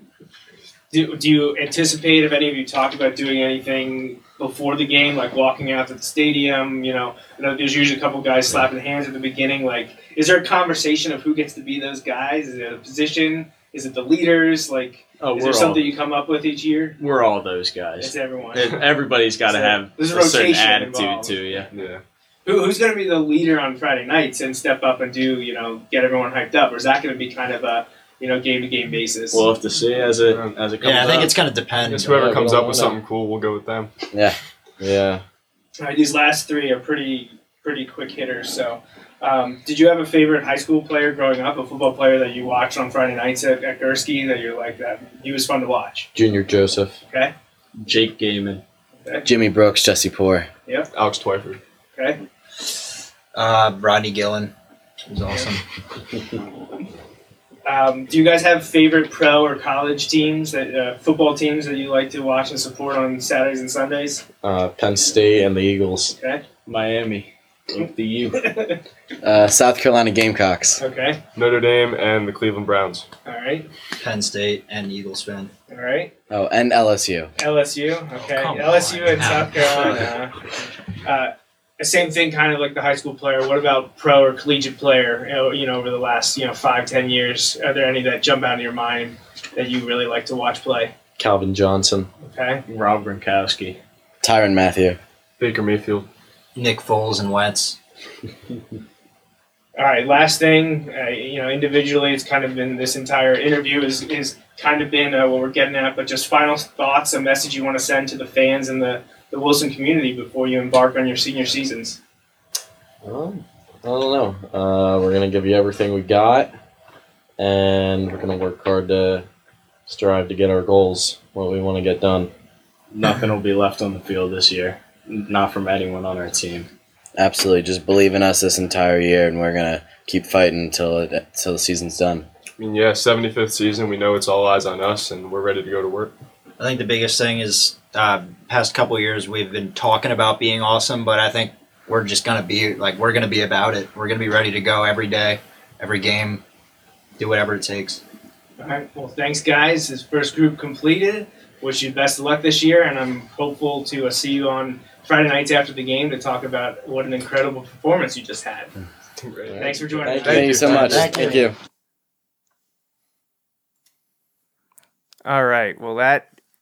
do, do you anticipate if any of you talked about doing anything before the game, like walking out to the stadium? You know, I know there's usually a couple guys slapping hands at the beginning. Like, is there a conversation of who gets to be those guys? Is it a position? Is it the leaders? Like, Oh, is we're there all something you come up with each year? we're all those guys. It's guys. everyone. Everybody's got to So, have there's a a certain rotation attitude involved. to you. Yeah. Who, who's going to be the leader on Friday nights and step up and do, you know, get everyone hyped up? Or is that going to be kind of a, you know, game to game basis? We'll have to see as it as it comes. Yeah, I think up. it's gonna I depend. guess whoever Yeah, comes we up don't with know. something cool, we'll go with them. Yeah. Yeah. All right, these last three are pretty pretty quick hitters. So, um, did you have a favorite high school player growing up, a football player that you watched on Friday nights at, at Gursky that you're like that he was fun to watch? Junior Joseph. Okay, Jake Gaiman. Jimmy Brooks, Jesse Poor. Yeah. Alex Twyford. okay. Uh, Rodney Gillen. He's awesome. Um, do you guys have favorite pro or college teams that uh, football teams that you like to watch and support on Saturdays and Sundays? Uh, Penn State and the Eagles. Okay, Miami. The U. Uh, South Carolina Gamecocks. okay, Notre Dame and the Cleveland Browns. all right, Penn State and Eagles fan. all All right. Oh, and LSU. LSU. Okay. come LSU on. and South Carolina. Uh, the same thing, kind of like the high school player. What about pro or collegiate player? You know, over the last you know five, ten years, are there any that jump out of your mind that you really like to watch play? Calvin Johnson. Okay. Rob Gronkowski. Tyrann Mathieu. Baker Mayfield. Nick Foles and Wentz. All right. Last thing, uh, you know, individually, it's kind of been this entire interview is is kind of been uh, what we're getting at. But just final thoughts, a message you want to send to the fans and the the Wilson community before you embark on your senior seasons. Um, I don't know. Uh, we're gonna give you everything we got, and we're gonna work hard to strive to get our goals, what we want to get done. Nothing will be left on the field this year. Not from anyone on our team. Absolutely. Just believe in us this entire year, and we're gonna keep fighting until it until the season's done. I mean, yeah, 75th season. We know it's all eyes on us, and we're ready to go to work. I think the biggest thing is uh, past couple years we've been talking about being awesome, but I think we're just gonna be like we're gonna be about it. We're gonna be ready to go every day, every game, do whatever it takes. All right. Well, thanks, guys. This first group completed. Wish you best of luck this year, and I'm hopeful to uh, see you on Friday nights after the game to talk about what an incredible performance you just had. Thanks for joining us. Thank you so much. Thank you. Thank you. All right. Well, that